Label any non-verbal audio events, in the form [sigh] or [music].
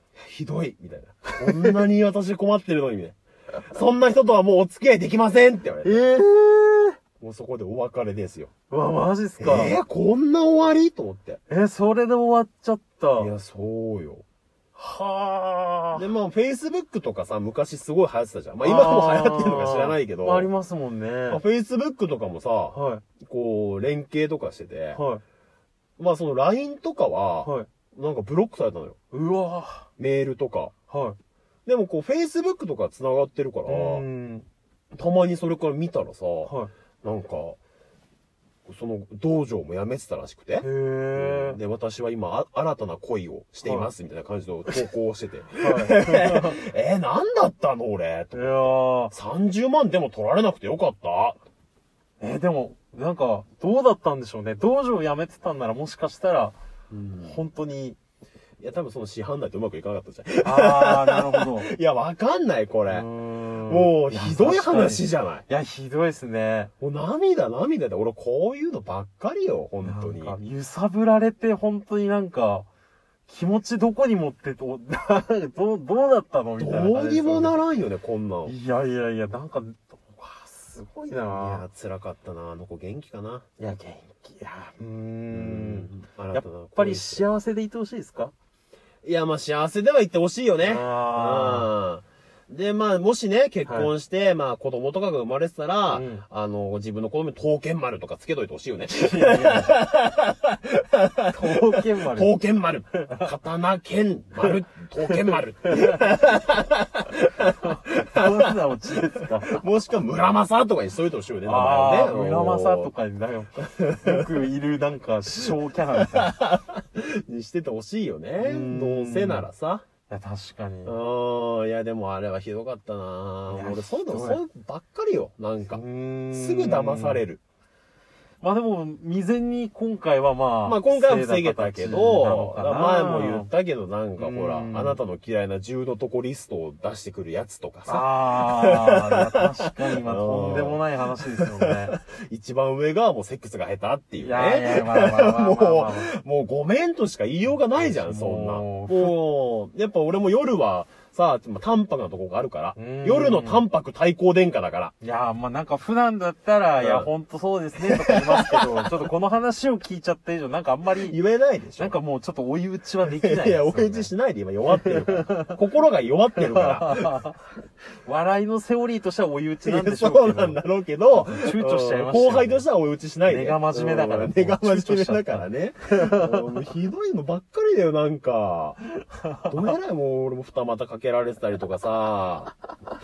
ひどいみたいな。こんなに私困ってるのに、みたいな。そんな人とはもうお付き合いできませんって言われええて。もうそこでお別れですよ。うわ、マジっすえか。ー、こんな終わりと思って。えそれで終わっちゃった。いや、そうよ。はで、まあ、Facebook とかさ、昔すごい流行ってたじゃん。まあ、今も流行ってるのか知らないけど。あーありますもんね。まあは Facebook とかもさ、い。こう、連携とかしてて、はい。まあ、その LINE とかは、はい。なんかブロックされたのよ。うわメールとか。ーはい。でもこう、Facebook とか繋がってるからう、ーん。たまにそれから見たらさ、はい。なんか、その道場も辞めてたらしくてへ、え。で、私は今、あ新たな恋をしています、みたいな感じの投稿をしてて、はい。えー、なんだったの俺いとやー。 30万でも取られなくてよかったえーでも、なんか、どうだったんでしょうね。道場を辞めてたんならもしかしたら、本当に。いや、多分その市販内とうまくいかなかったじゃん。ああ、なる [laughs] ほど。いや、わかん [laughs] ない、これ。ももう、ひどい話じゃない。いや、ひどいですね。もう涙涙で、俺こういうのばっかりよ、本当に。なんか揺さぶられて、本当になんか、気持ちどこに持ってと、 [laughs] どう、どうだったのみたいなど感うじですによねもならんよね、こんなん。いいやいやいや、なんか、うわすごいなや、辛かったな、あの子元気かな。いや、元気。いや、うー。。うんややっぱり幸せでいてほしいですかいや、まあ幸せでは言ってほしいよね。あで、まあ、もしね、結婚して、まあ、子供とかが生まれてたら、うんあの、自分の子供に刀剣丸とかつけといてほしいよね。いやいや。刀剣丸。刀剣丸、刀剣丸、刀剣丸、どんなオチですかもしくは村正とかにしといてほしいよね、名前ああ、をね。村正とかにな [laughs] んか、よくいるなんか、師匠キャラみたいな。いにしててほしいよねう。んどうせならさ。や、確かに。うん、いやでもあれはひどかったないや俺そういうの、ひそどういいうのばっかりよ。なんか。すすぐ騙される。る。まあでも、未然に今回はまあ、まあ今回は防げたけど、防いだ形前なのもかな言ったけどなんかほら、あうんなたの嫌いな10のとこリストを出してくるやつとかさ、ああ、確 [laughs] かに今とんでもない話ですよね。一番上がもうセックスが下手っていういね。やいや、まあまあまあまあま [laughs] あもう、もうごめんとしか言いようがないじゃん、そんな。もうもう、やっぱ俺も夜は、さ、まあ淡白なとこがあるからうん、夜の淡白対抗殿下だから。いや、まあなんか普段だったら、いや、うんほんとそうですね、とか言います [laughs] けど、ちょっとこの話を聞いちゃった以上、なんかあんまり、言えないでしょ。なんかもうちょっと追い打ちはできないですよ、ね。いや、お返事 [laughs] しないで今弱ってるから。心が弱ってるから。笑いのセオリーとしては追い打ちなんでしょうけそど。うなんだろうけど、躊躇しちゃいましたよね後輩としては追い打ちしないで。根が真面目だからうん根が真面目だからね。うんひどいのばっかりだよ、なんか。どうやらいもう俺も二股かけられてたりとかさ。